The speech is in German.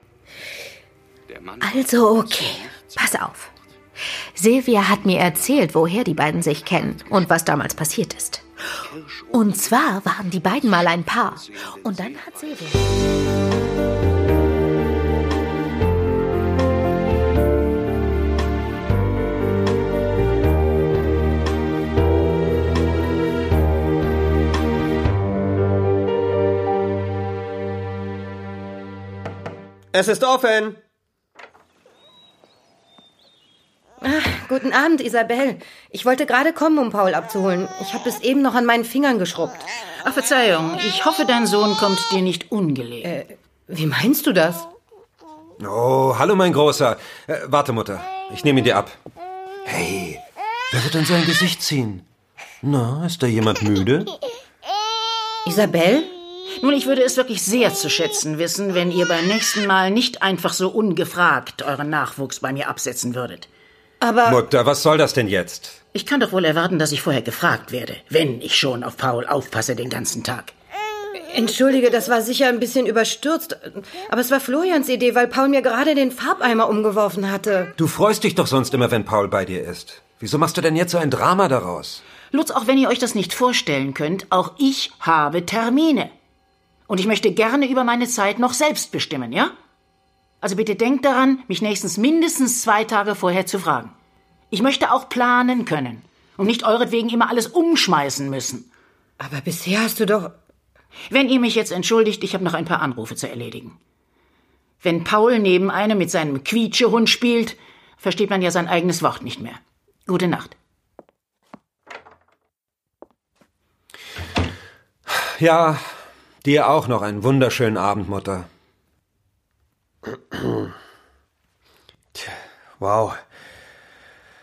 Also okay, pass auf. Silvia hat mir erzählt, woher die beiden sich kennen und was damals passiert ist. Und zwar waren die beiden mal ein Paar. Und dann hat Silvia. Es ist offen. Ah, Guten Abend, Isabel. Ich wollte gerade kommen, um Paul abzuholen. Ich habe bis eben noch an meinen Fingern geschrubbt. Ach, Verzeihung, ich hoffe, dein Sohn kommt dir nicht ungelegen. Äh, Wie meinst du das? Oh, hallo mein Großer. Äh, warte, Mutter. Ich nehme ihn dir ab. Hey, Wer wird denn sein Gesicht ziehen? Na, ist da jemand müde? Isabel? Nun, ich würde es wirklich sehr zu schätzen wissen, wenn ihr beim nächsten Mal nicht einfach so ungefragt euren Nachwuchs bei mir absetzen würdet. Aber Mutter, was soll das denn jetzt? Ich kann doch wohl erwarten, dass ich vorher gefragt werde, wenn ich schon auf Paul aufpasse den ganzen Tag. entschuldige, das war sicher ein bisschen überstürzt. Aber es war Florians Idee, weil Paul mir gerade den Farbeimer umgeworfen hatte. Du freust dich doch sonst immer, wenn Paul bei dir ist. Wieso machst du denn jetzt so ein Drama daraus? Lutz, auch wenn ihr euch das nicht vorstellen könnt, auch ich habe Termine. Und ich möchte gerne über meine Zeit noch selbst bestimmen, ja? Also bitte denkt daran, mich nächstens mindestens zwei Tage vorher zu fragen. Ich möchte auch planen können und nicht euretwegen immer alles umschmeißen müssen. Aber bisher hast du doch... Wenn ihr mich jetzt entschuldigt, ich habe noch ein paar Anrufe zu erledigen. Wenn Paul neben einem mit seinem Quietschehund spielt, versteht man ja sein eigenes Wort nicht mehr. Gute Nacht. Ja, dir auch noch einen wunderschönen Abend, Mutter. Wow.